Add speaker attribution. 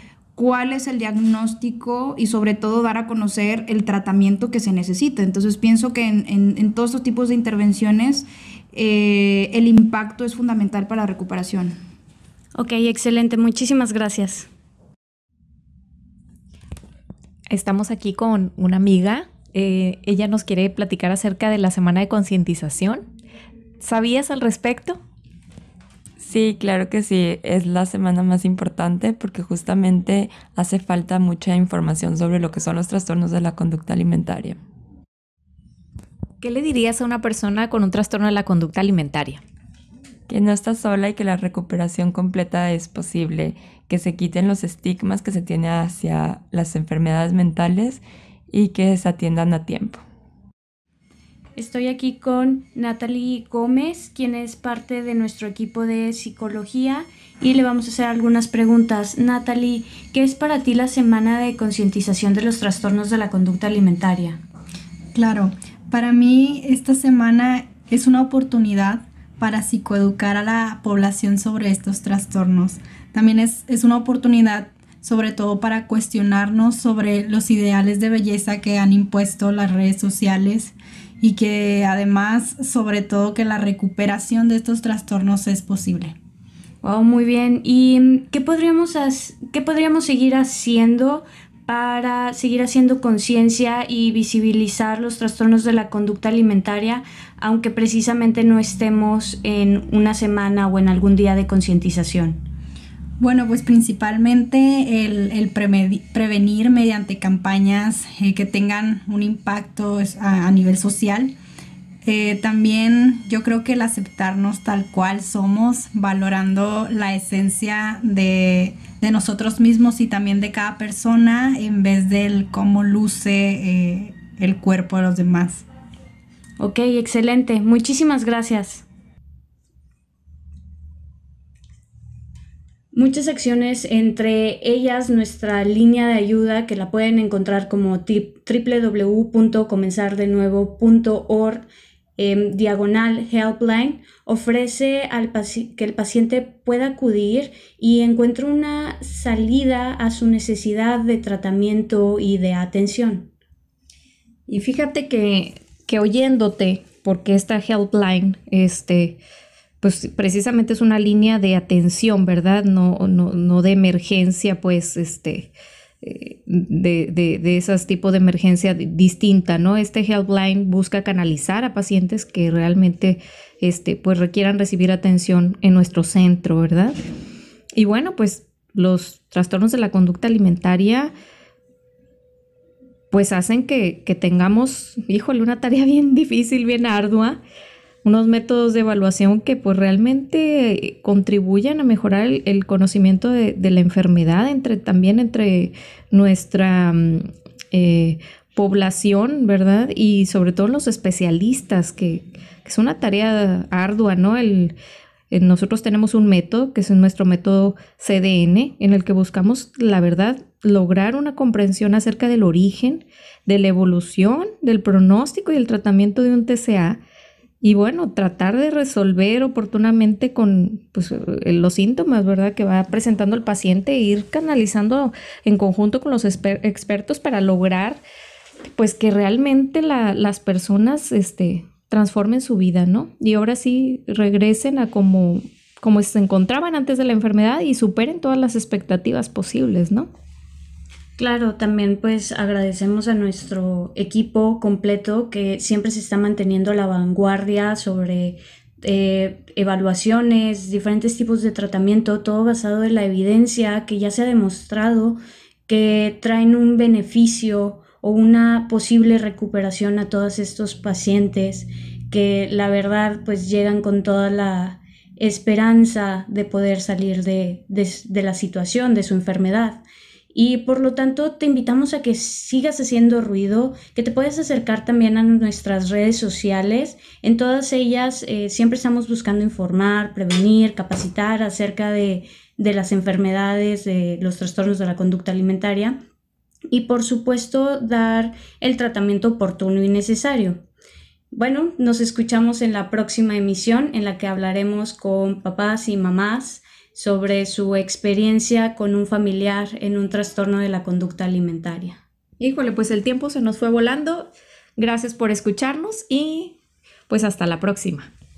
Speaker 1: cuál es el diagnóstico y sobre todo dar a conocer el tratamiento que se necesita. Entonces pienso que en, todos estos tipos de intervenciones eh, el impacto es fundamental para la recuperación.
Speaker 2: Ok, excelente. Muchísimas gracias.
Speaker 3: Estamos aquí con una amiga eh, ella nos quiere platicar acerca de la semana de concientización. ¿Sabías al respecto?
Speaker 4: Sí, claro que sí. Es la semana más importante porque justamente hace falta mucha información sobre lo que son los trastornos de la conducta alimentaria.
Speaker 3: ¿Qué le dirías a una persona con un trastorno de la conducta alimentaria?
Speaker 4: Que no está sola y que la recuperación completa es posible, que se quiten los estigmas que se tiene hacia las enfermedades mentales y que se atiendan a tiempo.
Speaker 2: Estoy aquí con Natalie Gómez, quien es parte de nuestro equipo de psicología y le vamos a hacer algunas preguntas. Natalie, ¿qué es para ti la semana de concientización de los trastornos de la conducta alimentaria?
Speaker 5: Claro, para mí esta semana es una oportunidad para psicoeducar a la población sobre estos trastornos. También es, es una oportunidad sobre todo para cuestionarnos sobre los ideales de belleza que han impuesto las redes sociales y que además, sobre todo, que la recuperación de estos trastornos es posible.
Speaker 2: Wow, muy bien. ¿Y qué podríamos, qué podríamos seguir haciendo para seguir haciendo conciencia y visibilizar los trastornos de la conducta alimentaria, aunque precisamente no estemos en una semana o en algún día de concientización?
Speaker 5: Bueno, pues principalmente el, prevenir mediante campañas eh, que tengan un impacto a, nivel social. Eh, también yo creo que el aceptarnos tal cual somos, valorando la esencia de, nosotros mismos y también de cada persona en vez del cómo luce eh, el cuerpo de los demás.
Speaker 2: Ok, excelente. Muchísimas gracias. muchas acciones, entre ellas nuestra línea de ayuda que la pueden encontrar como www.comenzardenuevo.org em, diagonal helpline ofrece al que el paciente pueda acudir y encuentre una salida a su necesidad de tratamiento y de atención.
Speaker 3: Y fíjate que, que oyéndote, porque esta helpline, este, pues precisamente es una línea de atención, ¿verdad? No, no, no de emergencia, pues, este, de, de, de esos tipos de emergencia distinta, ¿no? Este helpline busca canalizar a pacientes que realmente, este, pues, requieran recibir atención en nuestro centro, ¿verdad? Y bueno, pues, los trastornos de la conducta alimentaria, pues, hacen que, que tengamos, híjole, una tarea bien difícil, bien ardua, unos métodos de evaluación que pues realmente contribuyan a mejorar el, conocimiento de, la enfermedad entre también entre nuestra mm, eh, población, ¿verdad? Y sobre todo los especialistas, que, es una tarea ardua, ¿no? El, nosotros tenemos un método, que es nuestro método CDN, en el que buscamos, la verdad, lograr una comprensión acerca del origen, de la evolución, del pronóstico y el tratamiento de un TCA. Y bueno, tratar de resolver oportunamente con pues, eh, los síntomas, ¿verdad? Que va presentando el paciente e ir canalizando en conjunto con los expertos para lograr pues que realmente las personas este, transformen su vida, ¿no? Y ahora sí regresen a como, como se encontraban antes de la enfermedad y superen todas las expectativas posibles, ¿no?
Speaker 2: Claro, también pues agradecemos a nuestro equipo completo que siempre se está manteniendo a la vanguardia sobre eh, evaluaciones, diferentes tipos de tratamiento, todo basado en la evidencia que ya se ha demostrado que traen un beneficio o una posible recuperación a todos estos pacientes que la verdad pues llegan con toda la esperanza de poder salir de, de la situación, de su enfermedad y por lo tanto te invitamos a que sigas haciendo ruido, que te puedas acercar también a nuestras redes sociales. En todas ellas eh, siempre estamos buscando informar, prevenir, capacitar acerca de, de las enfermedades, de los trastornos de la conducta alimentaria y por supuesto dar el tratamiento oportuno y necesario. Bueno, nos escuchamos en la próxima emisión en la que hablaremos con papás y mamás sobre su experiencia con un familiar en un trastorno de la conducta alimentaria.
Speaker 3: Híjole, pues el tiempo se nos fue volando. Gracias por escucharnos y pues hasta la próxima.